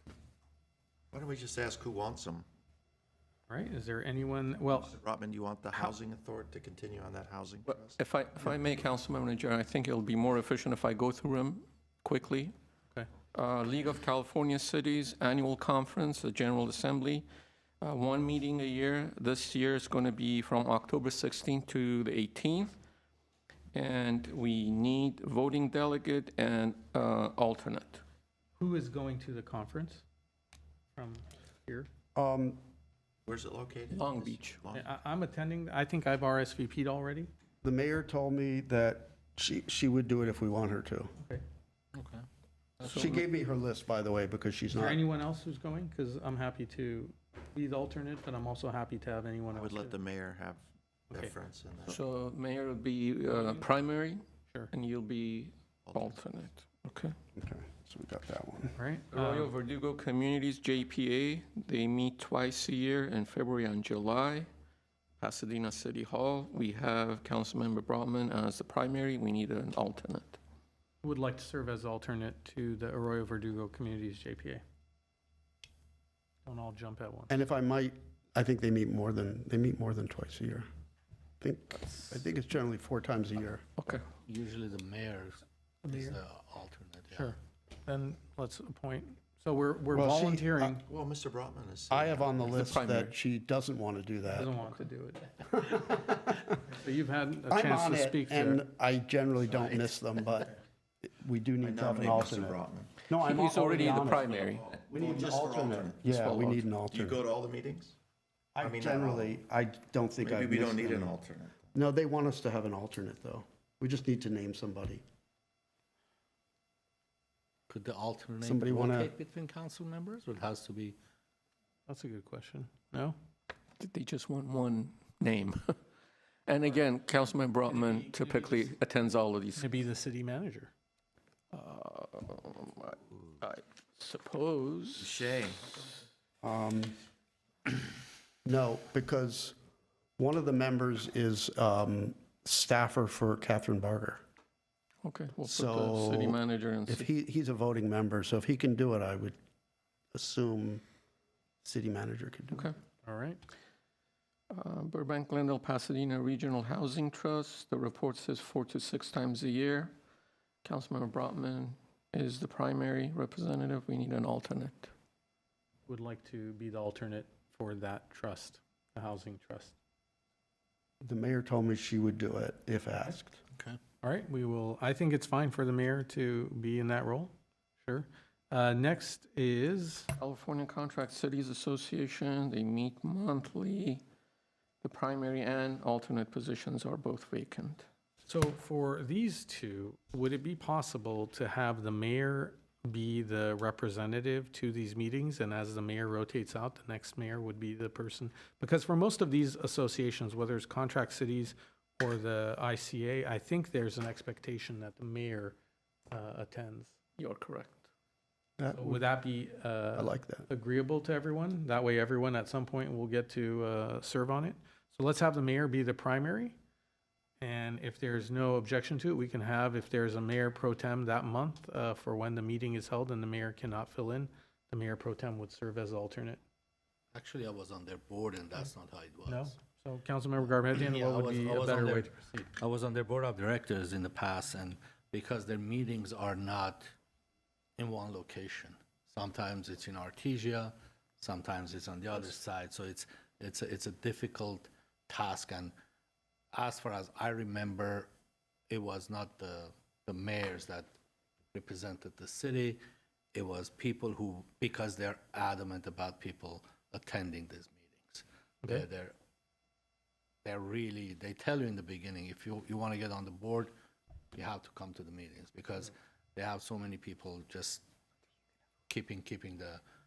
Why don't we just ask who wants them? All right, is there anyone, well, Rotman, you want the housing authority to continue on that housing But trust? If I, if I may, Council Manager, I think it'll be more efficient if I go through them quickly. Okay. Uh, League of California Cities Annual Conference, the General Assembly, uh, one meeting a year. This year is going to be from October 16th to the 18th. And we need voting delegate and uh, alternate. who is going to the conference from here? Um, Where's it located? Long Beach. Long- I, I'm attending, I think I've RSVP'd already. The mayor told me that she, she would do it if we want her to. Okay. She gave me her list, by the way, because she's Is there not, anyone else who's going? Because I'm happy to be the alternate, but I'm also happy to have anyone I else. would let the too. mayor have Okay. deference in that. So Mayor will be uh, primary Sure. and you'll be alternate. Okay. okay, so we got that one. All right. Arroyo um, Verdugo Communities, JPA, they meet twice a year in February and July. Pasadena City Hall, we have Councilmember Brotman as the primary, we need an alternate. Would like to serve as alternate to the Arroyo Verdugo Communities JPA. Don't all jump at once. And if I might, I think they meet more than, they meet more than twice a year. I think, I think it's generally four times a year. Okay, Usually the mayor is the alternate. yeah. Sure. Then let's appoint, so we're, we're Well, she- uh, volunteering, Well, Mr. Brotman is. I have on the The list primary. that she doesn't want to do that. doesn't want to do it. So you've had a I'm chance on to it, speak and there. I generally don't miss them, but we do I need to have nominate an Mr. alternate. Brotman. No, I'm he's already on the it. primary. We need an Just for alternate. alternate. Yeah, Just we for need an Do you alternate. go to all the meetings? I I mean, not all. generally, I don't think I've Maybe we don't missed need an any. alternate. No, they want us to have an alternate, though. We just need to name somebody. Could the alternate Somebody wanna- rotate between council members or it has to be? That's a good question. No? They just want one name. And again, Councilman Brotman typically attends all of these. To be the city manager. Um, I- I suppose, Shame. Um, No, because one of the members is um, staffer for Catherine Barger. okay, we'll put the city So, manager and If city he, he's a voting member, so if he can do it, I would assume city manager could do it. Okay. All right. Uh, Burbank Glendale Pasadena Regional Housing Trust, the report says four to six times a year. Councilmember Brotman is the primary representative, we need an alternate. Would like to be the alternate for that trust, the housing trust. The mayor told me she would do it if asked. Okay. All right, we will, I think it's fine for the mayor to be in that role. Sure. Uh, next is, California Contract Cities Association, they meet monthly. The primary and alternate positions are both vacant. so for these two, would it be possible to have the mayor be the representative to these meetings? And as the mayor rotates out, the next mayor would be the person? Because for most of these associations, whether it's contract cities or the ICA, I think there's an expectation that the mayor, uh, attends. You're correct. That Would would- that be, I uh, like that. agreeable to everyone. That way, everyone at some point will get to uh, serve on it. So let's have the mayor be the primary. And if there's no objection to it, we can have, if there's a mayor pro tem that month uh, for when the meeting is held and the mayor cannot fill in, the mayor pro tem would serve as alternate. Actually, I was on their board and that's not how it was. No? So Councilmember Garabedian, Yeah, I what would was- be I a was on better their- way to proceed? I was on their board of directors in the past and because their meetings are not in one location. Sometimes it's in Artesia, sometimes it's on the other side. So it's, it's, a- it's a difficult task. And as far as I remember, it was not the, the mayors that represented the city. It was people who, because they're adamant about people attending these meetings. They're, they're they're really they tell you in the beginning if you, you want to get on the board you have to come to the meetings because they have so many people just keeping keeping the